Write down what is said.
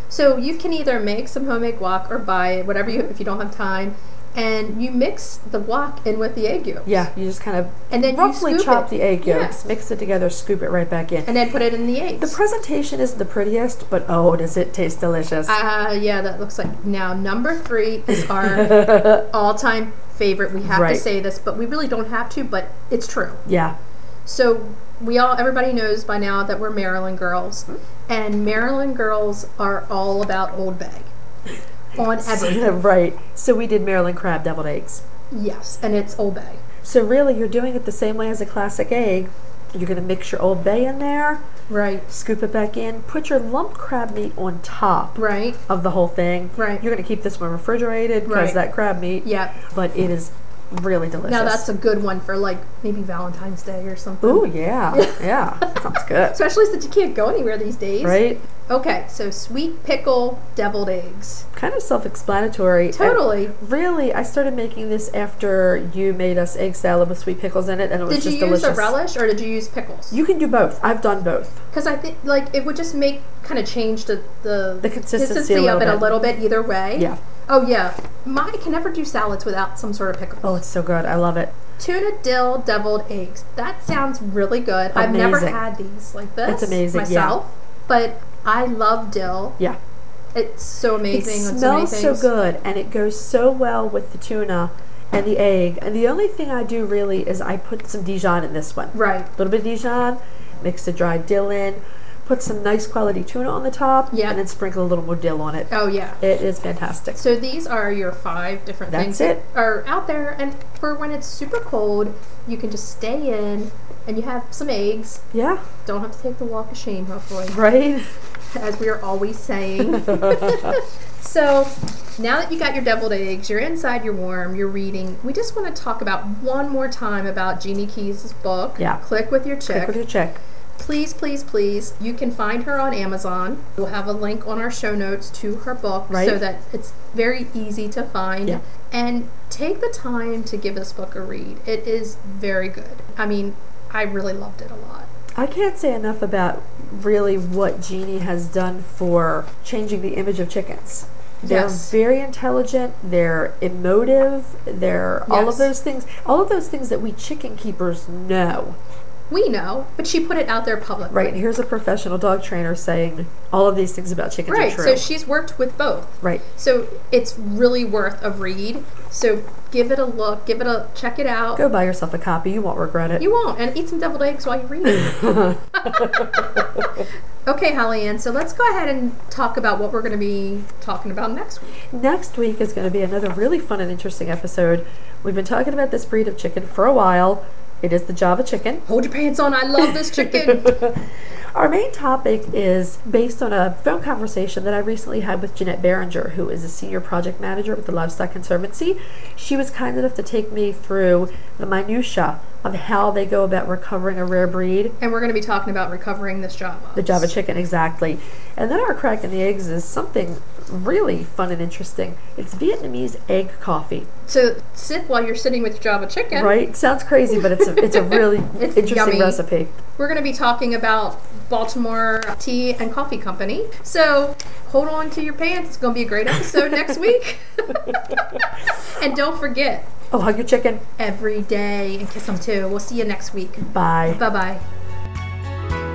So good. you can either make some homemade guac or buy it, whatever you if you don't have time. And you mix the guac in with the egg yolk. Yeah, you just kind of And then you roughly scoop chop it. the egg Yeah. yolks, mix it together, scoop it right back in. And then put it in the the eggs. presentation isn't the prettiest, but oh, does it taste delicious? uh, yeah, that looks like now number three is our all-time favorite. We have Right. to say this, but we really don't have to, but it's true. yeah. So we all everybody knows by now that we're Maryland girls, and Maryland girls are all about Old Bay on everything. right. So we did Maryland crab deviled eggs. Yes, and it's Old Bay. So really, you're doing it the same way as a classic egg. You're going to mix your Old Bay in there, Right. scoop it back in, put your lump crab meat on top Right. of the whole thing. Right. You're going to keep this one refrigerated because Right. that crab meat. Yep. But it is really delicious. Now that's a good one for like maybe Valentine's Day or something. Ooh, yeah. yeah. Sounds good. Especially since you can't go anywhere these days. Right? Okay, so sweet pickle deviled eggs. Kind of self explanatory. Totally. Really, I started making this after you made us egg salad with sweet pickles in it, and it was Did you just use delicious. a relish or did you use pickles? You can do both. I've done both. Because I think like it would just make kind of change the the, The consistency a of little it a bit. little bit either way. Yeah. Oh yeah. My I can never do salads without some sort of pickle. Oh, it's so good. I love it. Tuna dill deviled eggs. That sounds really good. I've never Amazing. had these like this. It's amazing, yeah. myself. But I love dill. Yeah. It's so It amazing. on smells so, many so things. good, and it goes so well with the tuna and the egg. And the only thing I do really is I put some Dijon in this one. Right. A little bit of Dijon, mix the dried dill in, put some nice quality tuna on the top, Yeah. and then sprinkle a little more dill on it. Oh yeah. It is fantastic. So these are your five different That's things it. that are out there, and for when it's super cold, you can just stay in and you have some eggs. Yeah, Don't have to take the walk of shame, hopefully, right? as we are always saying. So now that you got your deviled eggs, you're inside, you're warm, you're reading. We just want to talk about one more time about Jeannie Keys' book. Yeah. Click with your chick. Check with your check. please, please, please. You can find her on Amazon. We'll have a link on our show notes to her book Right. so that it's very easy to find. Yeah. And take the time to give this book a read. It is very good. I mean, I really loved it a lot. I can't say enough about really what Jeannie has done for changing the image of chickens. They're Yes. very intelligent, they're emotive, they're all Yes. of those things, all of those things that we chicken keepers know. We know, but she put it out there publicly. Right, here's a professional dog trainer saying all of these things about chickens Right. are true. So she's worked with both. right. So it's really worth a read. So give it a look, give it a check it out. Go buy yourself a copy, you won't regret it. You won't, and eat some deviled eggs while you read it. okay, Holly Ann. So let's go ahead and talk about what we're going to be talking about next week. Next week is going to be another really fun and interesting episode. We've been talking about this breed of chicken for a while. It is the Java chicken. Hold your pants on. I love this chicken. Our main topic is based on a phone conversation that I recently had with Jeanette Behringer, who is a senior project manager with the Livestock Conservancy. She was kind enough to take me through the minutia of how they go about recovering a rare breed, and we're going to be talking about recovering this Java. the Java chicken exactly. And then our crack in the eggs is something really fun and interesting. It's Vietnamese egg coffee, So sip while you're sitting with your Java chicken. right? Sounds crazy, but it's a, it's a really It's interesting yummy. recipe. We're going to be talking about Baltimore Tea and Coffee Company. So hold on to your pants. It's going to be a great episode next week. and don't forget, Oh, hug your chicken. every day and kiss them too. We'll see you next week. Bye. Bye bye.